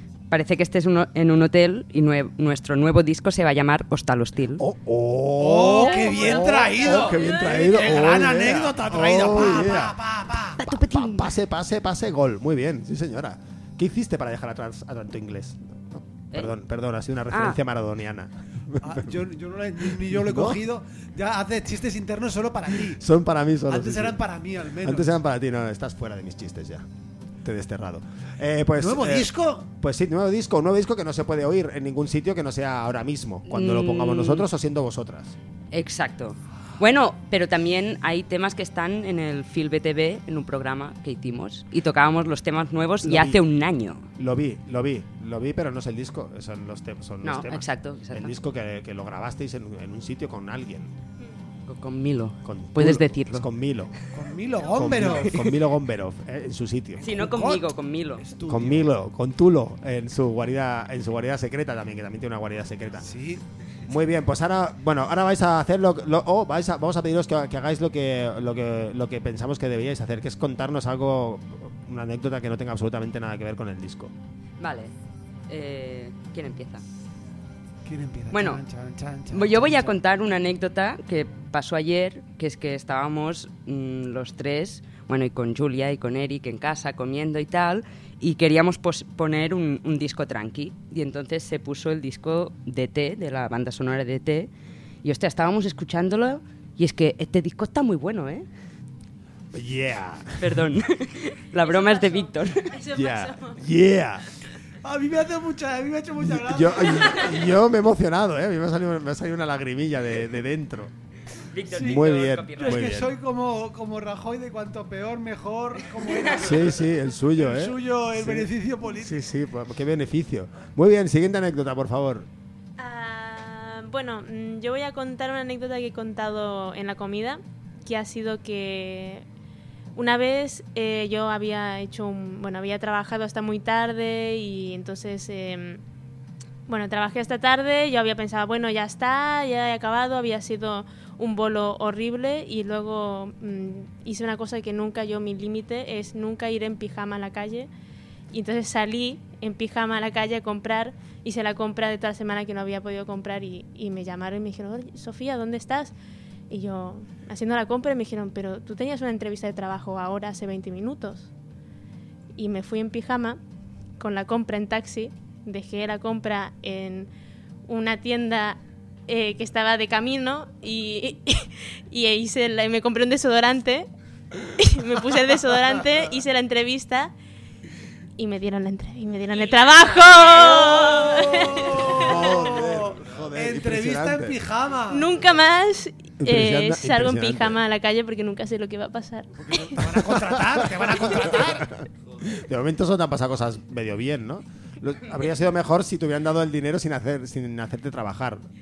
Parece que estés uno- en un hotel y nue- nuestro nuevo disco se va a llamar Hostal Hostil. ¡Oh, oh! ¡Oh, qué bien traído! ¡Oh, qué bien traído! ¡Qué Oh, gran yeah. anécdota traída! Oh, pa, yeah. pa, pa, pa. Pa, tu Pa- petín. pase, pase, pase, gol. Muy bien, sí, señora. ¿Qué hiciste para dejar atrás a tanto inglés? ¿Eh? Perdón, perdón, ha sido una referencia Ah. maradoniana. Ah, yo, yo no la- ni, ni yo lo he ¿No? cogido. Ya hace chistes internos solo para ti. Son para mí solo. Antes sí, sí. eran para mí, al menos. Antes eran para ti, no, estás fuera de mis chistes ya. Te he desterrado. Eh, pues, ¿Nuevo eh, disco? Pues sí, nuevo disco, un nuevo disco que no se puede oír en ningún sitio que no sea ahora mismo, cuando lo pongamos Mm. nosotros o siendo vosotras. Exacto. Bueno, pero también hay temas que están en el Phil BTV, en un programa que hicimos, y tocábamos los temas nuevos Lo ya vi. hace un año. Lo vi, lo vi, lo vi, pero no es el disco, son los, te- son los No, temas. exacto, exacto. El disco que, que lo grabasteis en, en un sitio con alguien. Con- Con Milo. Con Puedes decirlo. es con Milo. Con Milo Con Gómbero. Milo- Con Milo Gomberov, eh, en su sitio. Sí, no Con- conmigo, con Milo. Estudio. Con Milo, con Tulo, en su guarida, en su guarida secreta también, que también tiene una guarida secreta. Sí. Muy bien, pues ahora, bueno, ahora vais a hacer lo, lo- o vais a, vamos a pediros que, que hagáis lo que, lo que lo que pensamos que debíais hacer, que es contarnos algo, una anécdota que no tenga absolutamente nada que ver con el disco. Vale. Eh, ¿Quién empieza? Bueno, Yo voy a contar una anécdota que pasó ayer, que es que estábamos mm, los tres, bueno, y con Julia y con Eric en casa comiendo y tal, y queríamos poner un, un disco tranqui. Y entonces se puso el disco de T, de la banda sonora de T, y hostia, estábamos escuchándolo, y es que este disco está muy bueno, ¿eh? Yeah, Perdón, la broma es de Víctor. yeah, yeah. A mí me hace mucha, a mí me ha hecho mucha gracia. Yo, yo me he emocionado, ¿eh? A mí me ha salido, me ha salido una lagrimilla de, de dentro. Víctor, Muy Víctor, bien. Yo es muy que bien. soy como, como Rajoy de cuanto peor, mejor. Como era Sí, sí, el suyo, el ¿eh? suyo, el Sí. beneficio político. Sí, sí, pues, qué beneficio. Muy bien, siguiente anécdota, por favor. Ah, bueno, mm, yo voy a contar una anécdota que he contado en la comida, que ha sido que una vez eh, yo había hecho un, bueno, había trabajado hasta muy tarde y entonces, em, bueno, trabajé hasta tarde, yo había pensado, bueno, ya está, ya he acabado, había sido un bolo horrible y luego mm, hice una cosa que nunca yo, mi límite es nunca ir en pijama a la calle y entonces salí en pijama a la calle a comprar, hice la compra de toda la semana que no había podido comprar y, y me llamaron y me dijeron, "Oye, Sofía, ¿dónde estás? Y yo, haciendo la compra, y me dijeron, pero tú tenías una entrevista de trabajo ahora hace 20 minutos. Y me fui en pijama con la compra en taxi, dejé la compra en una tienda eh, que estaba de camino y, y, hice la- me compré un desodorante, me puse el desodorante, hice la entrevista y me dieron la entre- y me dieron el trabajo. Joder, joder, Entrevista en pijama. nunca más eh, salgo en pijama a la calle porque nunca sé lo que va a pasar. Te van a contratar, te van a contratar. De momento solo te han pasado cosas medio bien, ¿no? Lo- habría sido mejor si te hubieran dado el dinero sin, hacer, sin hacerte trabajar.